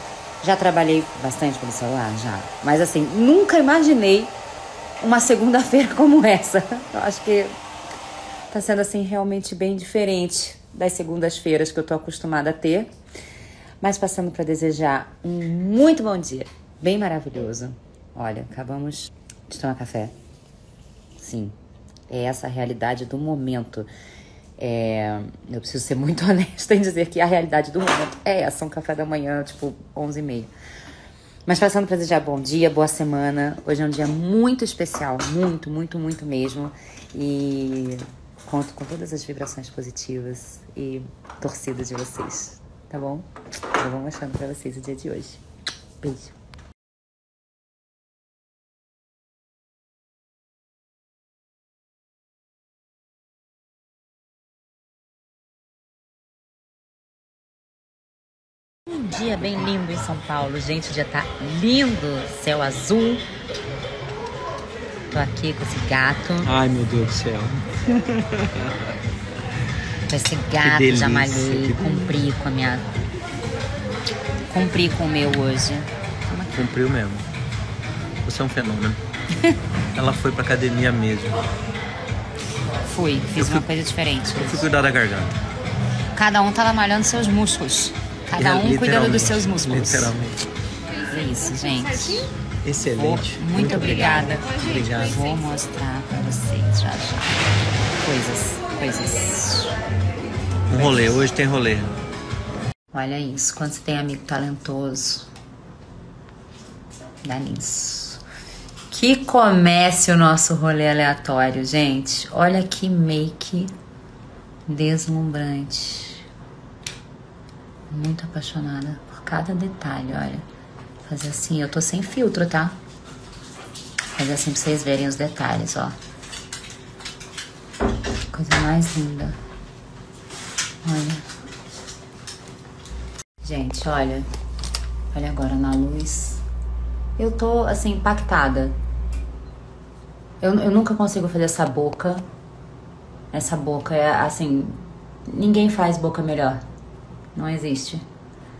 Já trabalhei bastante pelo celular, já. Mas assim, nunca imaginei uma segunda-feira como essa. Eu acho que tá sendo assim realmente bem diferente das segundas-feiras que eu tô acostumada a ter. Mas passando para desejar um muito bom dia, bem maravilhoso. Olha, acabamos de tomar café. Sim, é essa a realidade do momento. É, eu preciso ser muito honesta em dizer que a realidade do momento é essa, um café da manhã, tipo 11 e meia. Mas passando para desejar bom dia, boa semana. Hoje é um dia muito especial, muito, muito, muito mesmo. E conto com todas as vibrações positivas e torcidas de vocês, tá bom? Eu vou mostrando para vocês o dia de hoje. Beijo. Dia bem lindo em São Paulo, gente. O dia tá lindo, céu azul. Tô aqui com esse gato. Ai, meu Deus do céu. Com esse gato, delícia, já malhei, que cumpri com a minha. Cumpri com o meu hoje. Cumpriu mesmo. Você é um fenômeno. Ela foi pra academia mesmo. Fui, fiz uma coisa diferente. Eu fui cuidar da garganta. Cada um tava malhando seus músculos. Cada um cuidando dos seus músculos. Literalmente. É isso, gente. Excelente. muito obrigada. Obrigado. Vou mostrar pra vocês já já. Coisas, coisas. Um rolê, hoje tem rolê. Olha isso, quando você tem amigo talentoso, dá nisso. Que comece o nosso rolê aleatório, gente. Olha que make deslumbrante. Muito apaixonada por cada detalhe, olha. Fazer assim, eu tô sem filtro, tá? Fazer assim pra vocês verem os detalhes, ó. Coisa mais linda. Olha. Gente, olha. Olha agora na luz. Eu tô, assim, impactada. Eu, eu nunca consigo fazer essa boca. Essa boca é, assim... Ninguém faz boca melhor. Não existe.